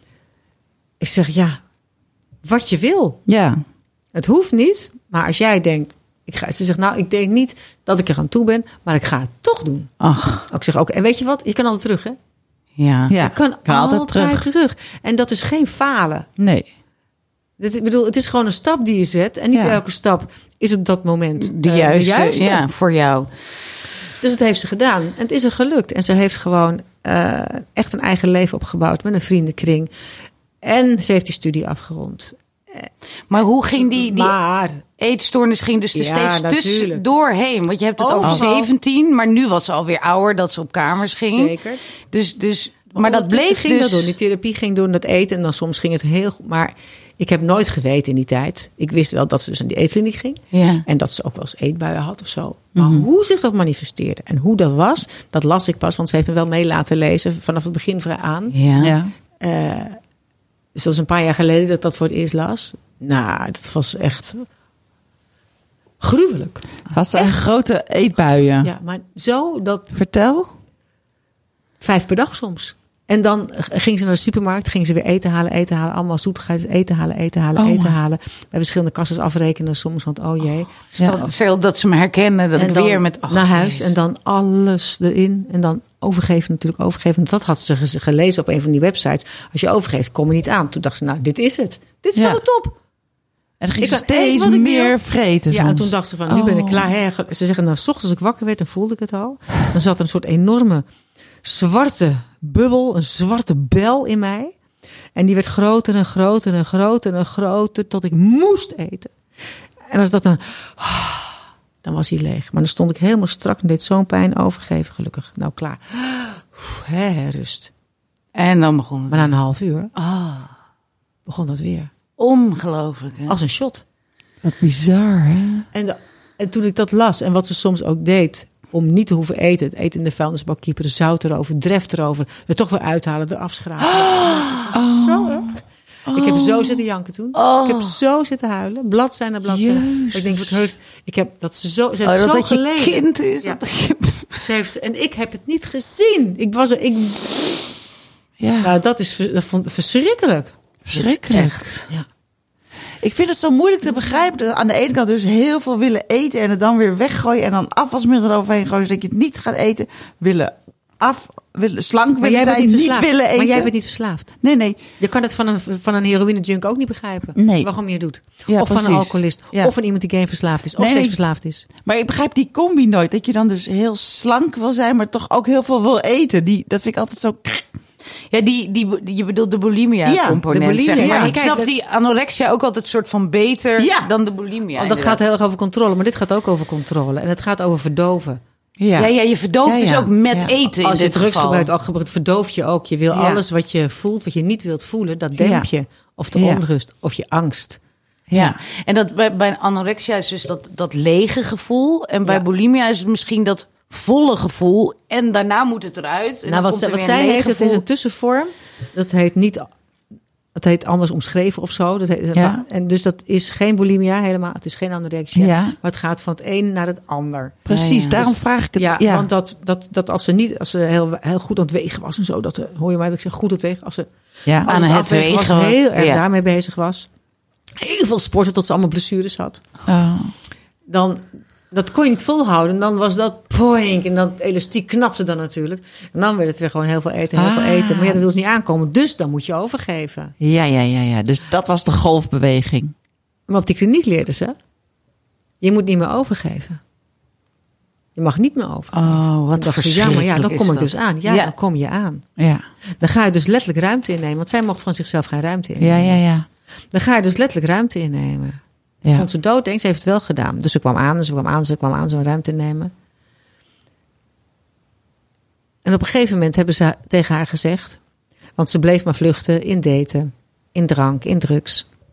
Ik zeg ja, wat je wil. Ja. Het hoeft niet, maar als jij denkt, ik ga, ze zegt nou, ik denk niet dat ik er aan toe ben, maar ik ga het toch doen. Ach, Ik zeg ook, en weet je wat, je kan altijd terug, hè? Ja. Ja. Je kan, Kan altijd, altijd terug. En dat is geen falen. Nee. Dit, ik bedoel, het is gewoon een stap die je zet en niet Ja. elke stap is op dat moment De eh, juiste, ja, voor jou. Dus het heeft ze gedaan. En het is er gelukt. En ze heeft gewoon eh, echt een eigen leven opgebouwd met een vriendenkring. En ze heeft die studie afgerond. Maar hoe ging die, die maar eetstoornis ging dus er Ja, steeds natuurlijk. tussendoor heen? Want je hebt het over Overal. 17, maar nu was ze alweer ouder dat ze op kamers ging. Zeker. Dus, dus, maar dat bleef ging dus... dat doen. Die therapie ging doen, dat eten. En dan soms ging het heel goed. Maar ik heb nooit geweten in die tijd. Ik wist wel dat ze dus aan die eetkliniek ging. Ja. En dat ze ook wel eens eetbuien had of zo. Maar Mhm. hoe zich dat manifesteerde en hoe dat was, dat las ik pas. Want ze heeft me wel mee laten lezen vanaf het begin vrij aan. Ja. Ja. Eh, dus dat is een paar jaar geleden dat ik dat voor het eerst las. Nou, dat was echt gruwelijk. Had ze een grote eetbuien? Ja, maar zo dat Vertel. vijf per dag soms. En dan ging ze naar de supermarkt, ging ze weer eten halen, eten halen, allemaal zoetigheid, eten halen, eten halen, Oh, eten halen. Bij verschillende kassen afrekenen soms, want oh jee. Stel, stel dat ze me herkennen, dat en ik dan weer met... ach, naar huis Jezus. en dan alles erin. En dan overgeven natuurlijk, overgeven. Want dat had ze ge- gelezen op een van die websites. Als je overgeeft, kom je niet aan. Toen dacht ze, nou, dit is het. Dit is Ja. wel top. En ging Ik ze steeds meer wil. vreten Ja, en soms. toen dacht ze van, nu ben ik Oh. klaar. Hè. Ze zeggen, nou, s ochtends als ik wakker werd, dan voelde ik het al. Dan zat er een soort enorme zwarte bubbel, een zwarte bel in mij. En die werd groter en groter en groter en groter, tot ik moest eten. En als dat dan, dan was hij leeg. Maar dan stond ik helemaal strak en deed zo'n pijn overgeven, gelukkig. Nou, klaar. Hè, rust. En dan begon het. Maar na een half uur Ah, begon dat weer. Ongelooflijk. Hè? Als een shot. Wat bizar, hè? En, de- en toen ik dat las en wat ze soms ook deed, om niet te hoeven eten, het eten in de vuilnisbak de zout erover, dreft erover, het toch weer uithalen, eraf schrapen. Dat was zo erg. Ik heb zo zitten janken toen. Ik heb zo zitten huilen, bladzijde na bladzijde. Jezus. Ik denk, wat heurt. Ik heb dat ze zo, ze heeft Oh, dat zo dat je geleden. kind is. Ja. dat je- Ze heeft, en ik heb het niet gezien. Ik was er, ik, Ja, nou, dat is, dat vond ik verschrikkelijk. Verschrikkelijk. Ja. Ik vind het zo moeilijk te begrijpen. Dat aan de ene kant dus heel veel willen eten en het dan weer weggooien en dan afwasmiddel eroverheen gooien zodat je het niet gaat eten. Willen af, willen slank willen jij bent zijn, niet niet verslaafd. willen eten. Maar jij bent niet verslaafd. Nee, nee. Je kan het van een, van een heroïne junk ook niet begrijpen. Nee. Waarom je het doet. Ja, of van een alcoholist. Ja. Of van iemand die gameverslaafd is. Of Nee, seksverslaafd is. Maar ik begrijp die combi nooit. Dat je dan dus heel slank wil zijn, maar toch ook heel veel wil eten. Die, dat vind ik altijd zo... Ja, die, die, die- je bedoelt de bulimia Ja, component. de bulimia, zeg maar. ja. Ik snap dat- die anorexia ook altijd soort van beter Ja. dan de bulimia. Want dat gaat heel erg over controle. Maar dit gaat ook over controle. En het gaat over verdoven. Ja, ja, je verdooft Ja, dus ja. ook met Ja. eten in Als je dit drugs geval. gebruikt, verdoof je ook. Je wil Ja. alles wat je voelt, wat je niet wilt voelen, dat demp Ja. je. Of de Ja. onrust, of je angst. Ja, en dat bij, bij anorexia is dus dat, dat lege gevoel. En bij Ja. bulimia is het misschien dat volle gevoel. En daarna moet het eruit. En nou, dan wat, er wat zij heeft, het is een tussenvorm. Dat heet niet... Het heet anders omschreven of zo. Dat heet, Ja. En dus dat is geen bulimia helemaal. Het is geen anorexia. Ja. Maar het gaat van het een naar het ander. Precies, ja. daarom Dus- vraag ik het. Ja, Ja, want dat, dat, dat als ze niet, als ze heel, heel goed aan het wegen was en zo, dat, eh, hoor je mij dat ik zeg goed aan het wegen, als ze ja. als Aan het het afwegen was, wegen, heel erg ja. daarmee bezig was, heel veel sporten tot ze allemaal blessures had, Oh. dan dat kon je niet volhouden. En dan was dat poink en dat elastiek knapte dan natuurlijk. En dan werd het weer gewoon heel veel eten, heel Ah. veel eten. Maar ja, dat wil ze niet aankomen. Dus dan moet je overgeven. ja, ja, ja, ja. Dus dat was de golfbeweging. Maar op die kliniek leerden ze, je moet niet meer overgeven. Je mag niet meer overgeven. Oh, wat dacht ze, ja, maar ja, dan kom ik dus dat. aan. Ja, Ja. dan kom je aan. Ja, Dan ga je dus letterlijk ruimte innemen. Want zij mocht van zichzelf geen ruimte innemen. ja, ja, ja. Dan ga je dus letterlijk ruimte innemen. Ja. vond ze doodeng. Ze heeft het wel gedaan. Dus ze kwam aan, ze kwam aan, ze kwam aan, zo'n ruimte nemen. En op een gegeven moment hebben ze tegen haar gezegd... want ze bleef maar vluchten in daten, in drank, in drugs.